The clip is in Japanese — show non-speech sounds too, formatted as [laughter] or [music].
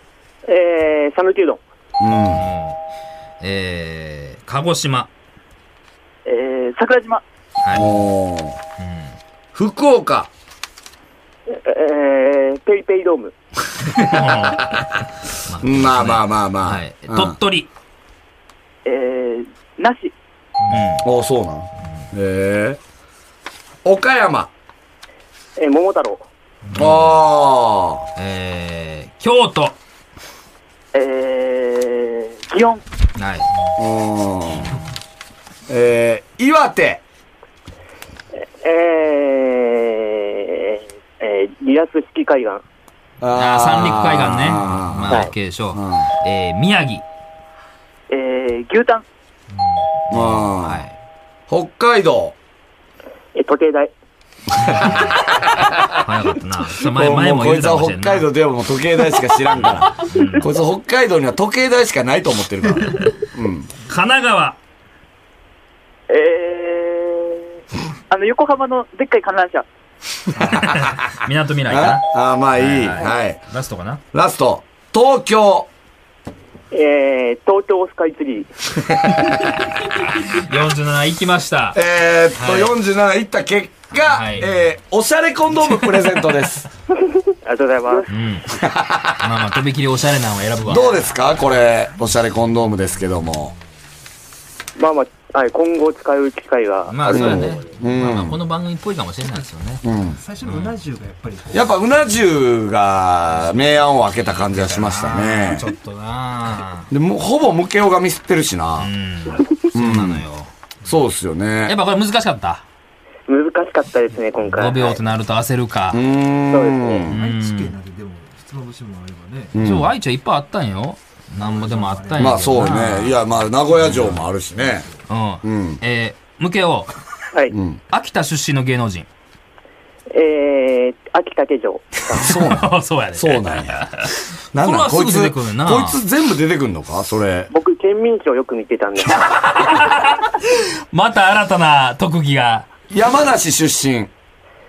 えー、讃岐うどん。うん。えー、鹿児島。えー、桜島。はい。おー福岡。えー、ペイペイドーム。まあまあまあまあ。はい。うん鳥取。えー、なし。ああ、そうなのへえ。岡山。えー、桃太郎。あえー、京都。えー、祇園。はい。あ。うん。えー、岩手。えー、えー、リラス式海岸。あー三陸海岸ね。あまあ、オッケーでしょーう。えー、宮城。えー、牛タン。うんはあーい。北海道。えー、時計台。早かった [laughs] な。ちょ前、前もこ言っいてつたかはもしれ北んな海い。道ではもう時計台しか知らんから。 [laughs] こいつ北海道には時計台しかないと思ってる [laughs] から。うん。神奈川。えー、あの、横浜のでっかい観覧車。みなとみらいかあな。あー、まあいい。はいはい。ラストかな。ラスト。東京。えー、東京スカイツリー。 47行きました。えーっと、はい47いった結果、はいえー、おしゃれコンドームプレゼントです。ありがとうございます。うん。まあまあ、とびきりおしゃれなのを選ぶわ。どうですかこれ、おしゃれコンドームですけども。まあまあ、はい、今後使う機会が。まあ、そうだね。うんまあまあ、この番組っぽいかもしれないですよね。最初のうな重がやっぱりこうやっぱ、うな重が、明暗を開けた感じがしましたねち。ょっとなでもうほぼ無形がミスってるしな。ぁ。そうなのよ。そうですよやっね。ぱこれ難しかった。難しかったですね、今回。 5秒ってなると焦るかう。そうですーん。ね愛知県なんてでも、ひつまぶしもあればね。そう、愛知はいっぱいあったんよ。なんぼでもあったんや。まあそう。ね。いや、まあ名古屋城もあるしね。ううんん。えー、向けを、はい。秋田出身の芸能人。えー、秋竹城。そうなん [laughs] そうやで。そうなん [laughs] や。なんなんここれはすぐいつ、出てこくるないつ全部出てくんのかそれ。僕、県民賞よく見て [laughs] たんで。また新たな特技が。山梨出身。